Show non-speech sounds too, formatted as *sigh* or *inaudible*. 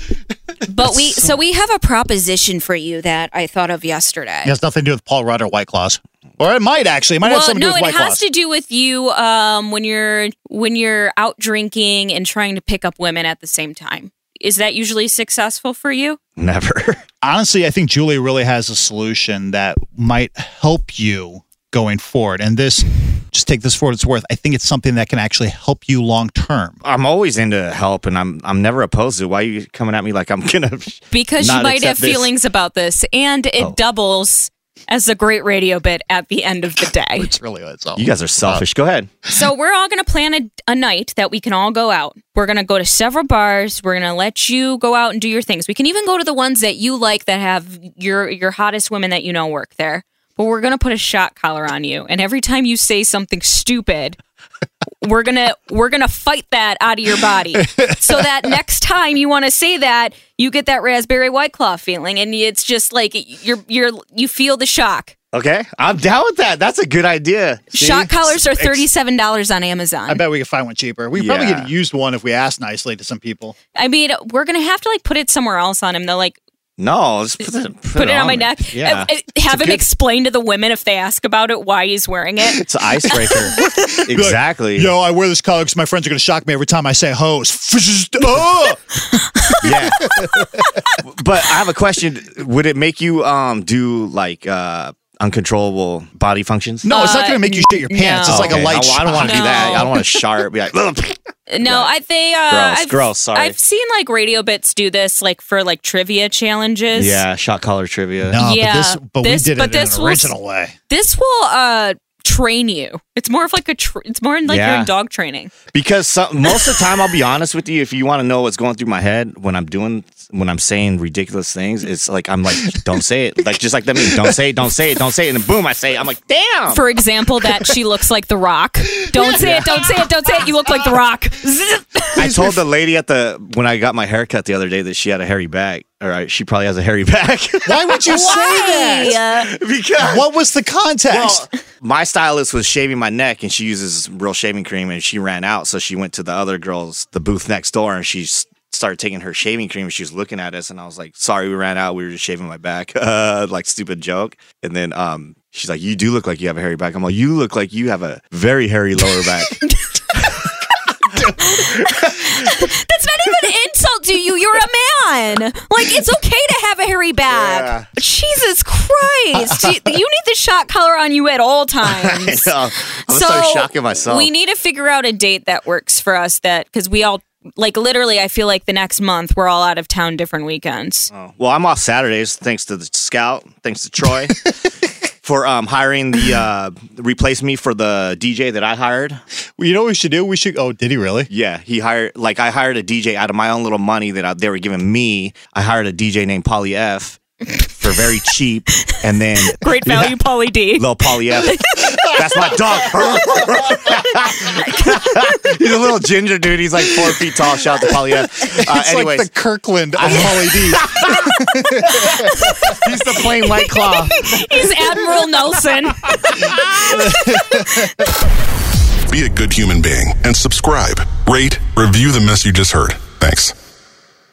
but we so we have a proposition for you that I thought of yesterday. It has nothing to do with Paul Rudd or White Claws, or it might actually. It might have Well, something to no, do with White it has Claws. to do with you um, when you're when you're out drinking and trying to pick up women at the same time. Is that usually successful for you? *laughs* never. Honestly, I think Julia really has a solution that might help you going forward. And this, just take this for what it's worth. I think it's something that can actually help you long term. I'm always into help, and I'm I'm never opposed to. it. Why are you coming at me like I'm gonna? *laughs* because you Not might have accept this. feelings about this, and it Oh. doubles as a great radio bit at the end of the day. It's really what it's all. You guys are selfish. Go ahead. so we're all going to plan a, a night that we can all go out. We're going to go to several bars. We're going to let you go out and do your things. We can even go to the ones that you like that have your your hottest women that you know work there. But we're going to put a shot collar on you, and every time you say something stupid, we're gonna we're gonna fight that out of your body so that next time you want to say that you get that raspberry white claw feeling and it's just like you're you're you feel the shock Okay, I'm down with that. That's a good idea. See? shock collars are $37 on amazon I bet we could find one cheaper. We probably Yeah. could use one if we asked nicely to some people. I mean, we're gonna have to like put it somewhere else on him though. Like No, just put it, put put, it, on, my me. neck. Yeah, Uh, uh, have him good- explain to the women if they ask about it why he's wearing it. *laughs* it's an *laughs* icebreaker. exactly. Yo, I wear this collar because my friends are going to shock me every time I say hose. *laughs* oh! Yeah. *laughs* but I have a question. Would it make you um do like uh uncontrollable body functions? No, it's not Uh, going to make you shit your pants. no. It's like Okay, a light I, I don't want to shock. do that. No. I don't want to *laughs* sharp. Be like, "Ugh." No, I they uh, Gross, I've, gross, sorry. I've seen like radio bits do this like for like trivia challenges. yeah, shot collar trivia. *laughs* No, Yeah, but this, but this- we did but it in this an will s- original way. this will uh train you. It's more of like a tr- it's more in like you're Yeah. in dog training. Because some, most of the time, I'll be honest with you. If you want to know what's going through my head when I'm doing, when I'm saying ridiculous things, it's like I'm like, don't say it. Like just like that meme, don't say it, don't say it, don't say it, and then boom, I say it. I'm like, damn. For example, that she looks like the *laughs* Rock. Don't say it. Don't say it. Don't say it. You look like the Rock. I told the lady at the when I got my haircut the other day that she had a hairy back. All right, she probably has a hairy *laughs* back Why would you say that? *laughs* because What was the context? Well, my stylist was shaving my neck and she uses real shaving cream and she ran out. So she went to the other girl's, the booth next door, and she s- started taking her shaving cream and she was looking at us. And I was like, sorry, we ran out. We were just shaving my back. *laughs* Uh, like, stupid joke. And then um, she's like, you do look like you have a hairy back. I'm like, you look like you have a very hairy lower back. *laughs* That's not even an insult to you. You're a man. Like it's okay to have a hairy back. Jesus *laughs* Christ! you you need the shot collar on you at all I times. know. uh, I'm so, start shocking myself. We need to figure out a date that works for us. That because we all like literally, I feel like the next month we're all out of town different weekends. Oh, Well, I'm off Saturdays thanks to the scout, thanks to *laughs* Troy for um, hiring the uh, replace me for the DJ that I hired. you know what we should do? We should. Oh, did he really? Yeah, he hired like I hired a DJ out of my own little money that I, they were giving me. I hired a DJ named Polly F for very cheap, and then *laughs* Great value, Polly D. little Polly F. That's my dog. *laughs* he's a little ginger dude. He's like four feet tall. Shout out to Polly F. Uh, it's anyways, like the Kirkland of *laughs* Holly D. he's the plain white claw. He's Admiral Nelson. Be a good human being and subscribe, rate, review the mess you just heard. Thanks.